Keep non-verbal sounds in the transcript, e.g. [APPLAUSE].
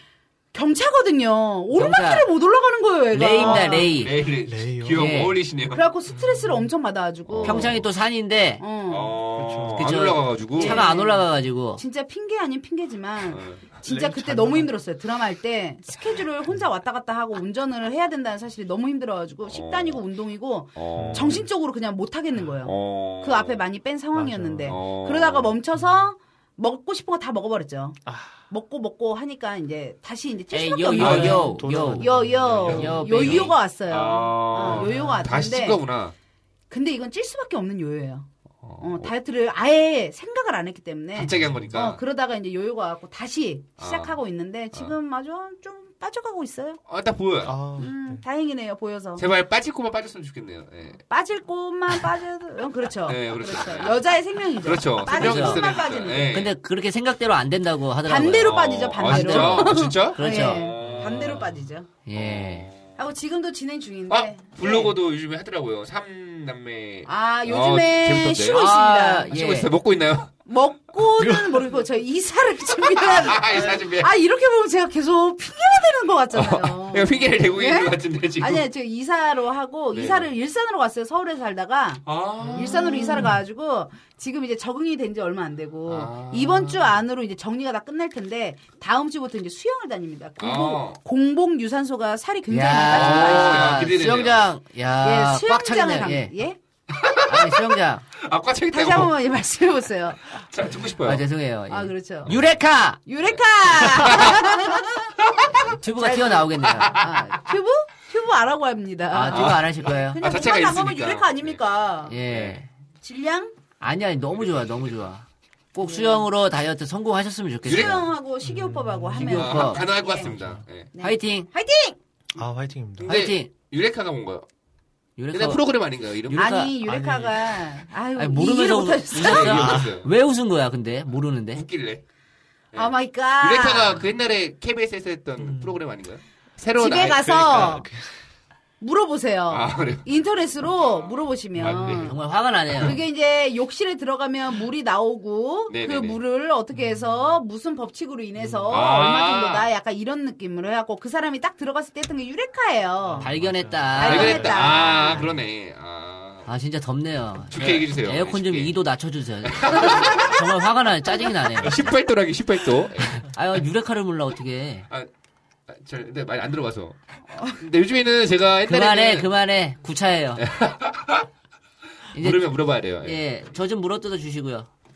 경차. 경차거든요. 오르막길을 못 올라가는 네. 거예요, 애가. 레이입니다 레이. 레일, 레이요. 귀여워 예. 어울리시네요. 그래갖고 스트레스를 엄청 받아가지고. 평창이 또 산인데 어. 어, 그렇죠. 안 올라가가지고. 차가 안 올라가가지고 진짜 핑계 아닌 핑계지만 어. 진짜 레이 그때 잘 너무 나가. 힘들었어요. 드라마 할 때 스케줄을 혼자 왔다 갔다 하고 운전을 해야 된다는 사실이 너무 힘들어가지고 식단이고 운동이고 어. 정신적으로 그냥 못 하겠는 거예요. 어. 그 앞에 많이 뺀 상황이었는데 어. 그러다가 멈춰서 먹고 싶은 거 다 먹어버렸죠. 아. 먹고 먹고 하니까 이제 다시 이제 뛸 에이 수밖에 아, 없는 요, 거예요. 요요요 요. 요요 요, 요요가 왔어요. 아. 어, 요요가 다시 왔는데 찐 거구나. 근데 이건 찔 수밖에 없는 요요예요. 어, 다이어트를 아예 생각을 안 했기 때문에 갑자기 아. 한 거니까. 어, 그러다가 이제 요요가 와갖고 다시 시작하고 있는데 지금 아주 좀 빠져가고 있어요. 아, 딱 보여요. 아, 음, 다행이네요 보여서 제발 빠질 것만 빠졌으면 좋겠네요. 예. 빠질 곳만 빠져도 어, 그렇죠. 네, 그렇죠. 네. 여자의 생명이죠. 그렇죠. 빠질 생명이 곳만 있으니까. 빠지는. 예. 근데 그렇게 생각대로 안 된다고 하더라고요 반대로 어. 빠지죠. 반대로. 아, [LAUGHS] 어. 진짜? 진짜? 그렇죠. 예, 반대로 빠지죠. 예 하고 지금도 진행 중인데. 아, 블로거도 요즘에 하더라고요. 삼남매. 네. 아 아, 요즘에 재밌던데. 쉬고 아, 있습니다. 예. 치고 있어요. 먹고 있나요? 먹고는 모르고 저 이사를 [LAUGHS] 준비한. 아, 이사 준비. 아 이렇게 보면 제가 계속 핑계가 되는 것 같잖아요. 그냥 핑계를 대고 예? 있는 것 같은데 지금. 아니야 제가 이사로 하고 네. 이사를 일산으로 갔어요. 서울에 살다가 아. 일산으로 이사를 가가지고 지금 이제 적응이 된 지 얼마 안 되고 아. 이번 주 안으로 이제 정리가 다 끝날 텐데 다음 주부터 이제 수영을 다닙니다. 공복, 아. 공복 유산소가 살이 굉장히 많아진 거 아시죠? 아, 야, 기대되네요. 수영장 야 예, 아, 꽉 수영장을 차겠네요 가. 예. 예? 예? 아니 수영장 아, 꽉차있 다시 다 한 고 번만 예, 말씀해 보세요. 잘 듣고 싶어요. 아 죄송해요 예. 아 그렇죠. 유레카 유레카! [LAUGHS] 튜브가 튀어나오겠네요 아, 튜브? 튜브 아라고 합니다. 아 튜브 안 하실 거예요 그냥 아, 자체가 누가 나가면 있으니까. 유레카 아닙니까? 예 질량? 아니 아니 너무 좋아 너무 좋아 꼭 수영으로 다이어트 성공하셨으면 좋겠어요 수영하고 식이요법하고 하면 식이요법. 아, 가능할 것 같습니다. 예. 네. 화이팅 화이팅! 아 화이팅입니다. 근데 화이팅 유레카가 뭔가요? 옛날 유레카 프로그램 아닌가요? 이름? 유레카- 아니 유레카가 아니, 아유 이해를 모르면서 못하셨어요. 웃었어요. 아, 아, 왜 웃은 거야 근데 모르는데 웃길래. 아 마이 갓. 유레카가 그 옛날에 KBS에서 했던 프로그램 아닌가요? 새로운 집에 아이- 가서 그러니까. [LAUGHS] 물어보세요. 아, 그래요? 인터넷으로 아, 네. 물어보시면 정말 화가 나네요 그게 이제 욕실에 들어가면 물이 나오고 네네네. 음. 그 물을 어떻게 해서 무슨 법칙으로 인해서 아. 얼마 정도다 약간 이런 느낌으로 해갖고 그 사람이 딱 들어갔을 때 했던 게 유레카예요. 아. 발견했다 발견했다. 발견했다. 아, 그러네. 아. 아 진짜 덥네요 좋게 얘기해주세요. 에어컨 좀 쉽게. 2도 낮춰주세요 [LAUGHS] 정말 화가 나요 짜증이 나네요 18도라기 18도. 아 유레카를 몰라 어떻게 아, 아, 저 근데 많이 안 들어봐서. 근데 요즘에는 제가 그만해 옛날에는 그만해 구차해요 이제 물으면 물어봐야 돼요. 예. 예 저 좀 물어뜯어 주시고요